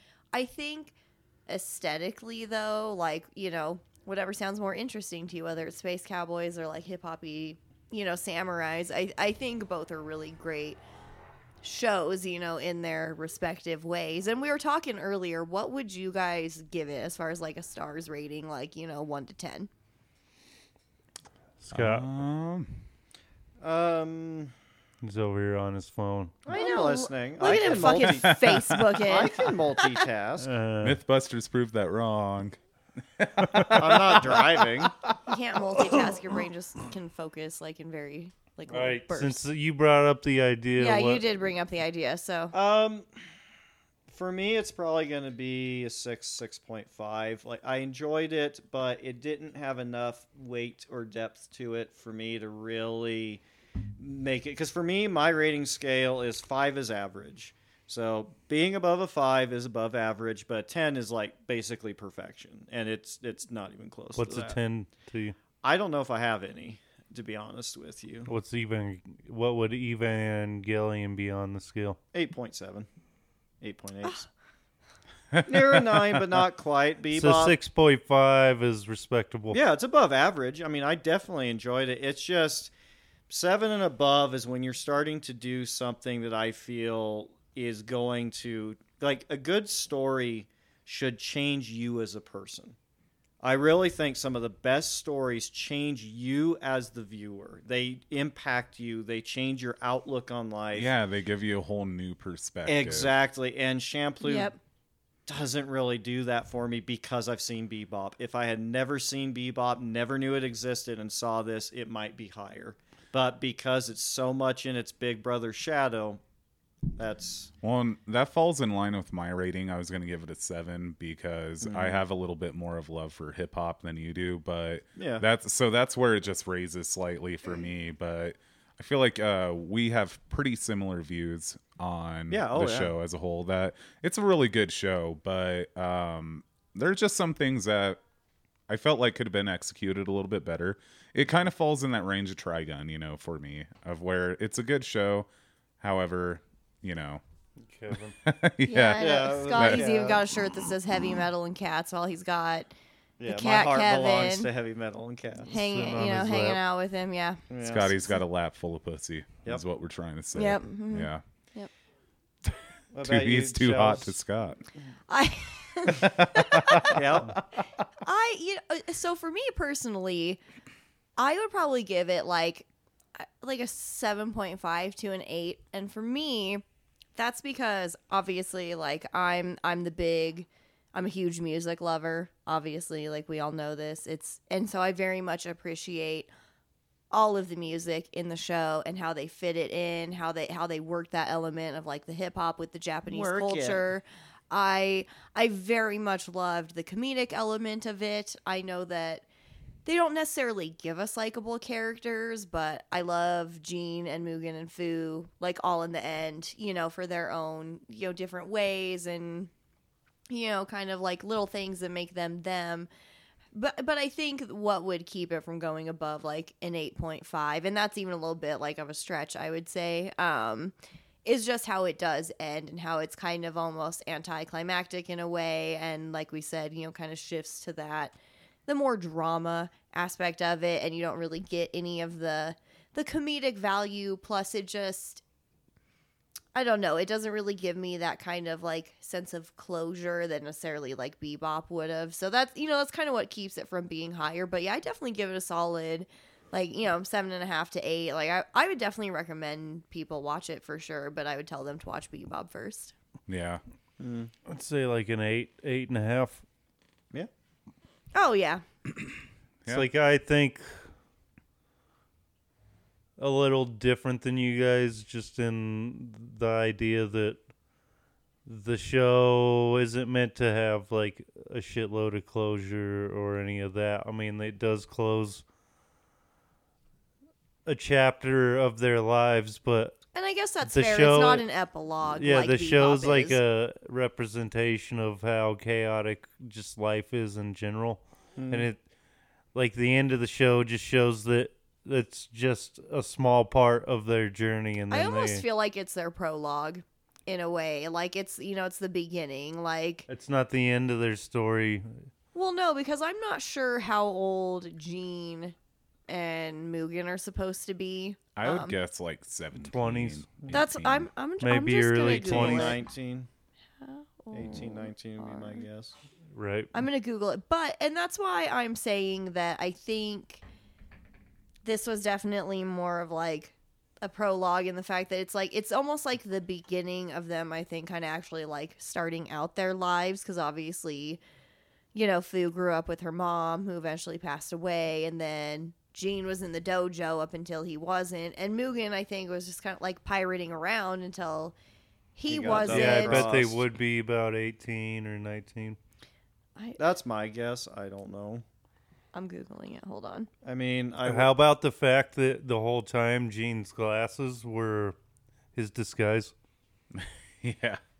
I think aesthetically though, like, you know, whatever sounds more interesting to you, whether it's space cowboys or like hip hoppy, you know, samurais, I, I think both are really great shows, you know, in their respective ways. And we were talking earlier, what would you guys give it as far as like a stars rating, like, you know, one to ten? Scott Um, Um, is over here on his phone. I I'm know. listening. Look I at him can fucking multi- Facebook I it. can multitask. Uh, Mythbusters proved that wrong. I'm not driving. You can't multitask. Your brain just can focus like in very like all little right, bursts. since you brought up the idea, yeah, you what- did bring up the idea. So Um, for me, it's probably going to be a six, six point five. Like I enjoyed it, but it didn't have enough weight or depth to it for me to really make it. Because for me, my rating scale is five is average. So being above a five is above average, but ten is like basically perfection, and it's it's not even close. What's to a that. ten to you? I don't know if I have any, to be honest with you. What's even? What would Evangelion be on the scale? 8.7. 8.8. Near a 9, but not quite. Bebop. So six point five is respectable. Yeah, it's above average. I mean, I definitely enjoyed it. It's just seven and above is when you're starting to do something that I feel is going to like a good story should change you as a person. I really think some of the best stories change you as the viewer. They impact you. They change your outlook on life. Yeah, they give you a whole new perspective. Exactly. And Shampoo Yep. doesn't really do that for me because I've seen Bebop. If I had never seen Bebop, never knew it existed, and saw this, it might be higher. But because it's so much in its Big Brother shadow, that's Well, and that falls in line with my rating. I was going to give it a seven because Mm. I have a little bit more of love for hip hop than you do, but Yeah. that's so that's where it just raises slightly for me. But I feel like uh, we have pretty similar views on Yeah, oh, the yeah. show as a whole. That it's a really good show, but um, there are just some things that I felt like could have been executed a little bit better. It kind of falls in that range of Trigun, you know, for me, of where it's a good show. However, you know, Kevin. yeah, I know. Yeah, Scott that- he's even got a shirt that says heavy metal and cats. While he's got yeah, cat my heart Kevin. belongs to heavy metal and cats. hanging, Sitting on you know, his hanging lap. out with him. Yeah. Yeah. Scotty's got a lap full of pussy. Yep. Is what we're trying to say. Yep, mhm. Yeah. What Too, about you, he's too hot to Chels? Scott. I Yeah. I you know, uh, so for me personally, I would probably give it like uh, like a 7.5 to an 8 and for me that's because obviously like I'm I'm the big I'm a huge music lover obviously like we all know this it's and so I very much appreciate all of the music in the show and how they fit it in how they how they work that element of like the hip hop with the Japanese Work it. culture I I very much loved the comedic element of it. I know that they don't necessarily give us likable characters, but I love Gene and Mugen and Fu, like all in the end, you know, for their own, you know, different ways and you know, kind of like little things that make them them. But but I think what would keep it from going above like an 8.5 and that's even a little bit like of a stretch, I would say. Um is just how it does end and how it's kind of almost anticlimactic in a way and like we said, you know, kind of shifts to that the more drama aspect of it and you don't really get any of the the comedic value plus it just I don't know. It doesn't really give me that kind of like sense of closure that necessarily like Bebop would have. So that's you know that's kind of what keeps it from being higher. But yeah, I definitely give it a solid, like you know seven and a half to eight. Like I, I would definitely recommend people watch it for sure. But I would tell them to watch Bebop first. Yeah. I'd say like an eight, eight and a half. yeah. Oh yeah, It's Yeah. like I think a little different than you guys, just in the idea that the show isn't meant to have like a shitload of closure or any of that. I mean, it does close a chapter of their lives, but and I guess that's The fair. show- it's not an epilogue. yeah, like the Bebop show's like is. a representation of how chaotic Hmm. just life is in general, and it like the end of the show just shows that it's just a small part of their journey, and then I almost they, feel like it's their prologue in a way. Like it's, you know, it's the beginning. Like, it's not the end of their story. well, no, because I'm not sure how old Jean and Mugen are supposed to be. I would Um, guess like 17. 20s. That's 18. I'm I'm I'm Maybe just early gonna Google 20s. it. 19, How 18, old 19 would be my guess. Right. I'm gonna Google it, but and that's why I'm saying that I think this was definitely more of like a prologue in the fact that it's like it's almost like the beginning of them. I think kind of actually like starting out their lives because obviously, you know, Fu grew up with her mom who eventually passed away, and then Gene was in the dojo up until he wasn't, and Mugen I think was just kind of like pirating around until. He, He got wasn't. yeah, I it- bet they Frost. would be about 18 or 19. I, That's my guess. I don't know. I'm googling it. Hold on. I mean, I How about the fact that the whole time Gene's glasses were his disguise? Yeah.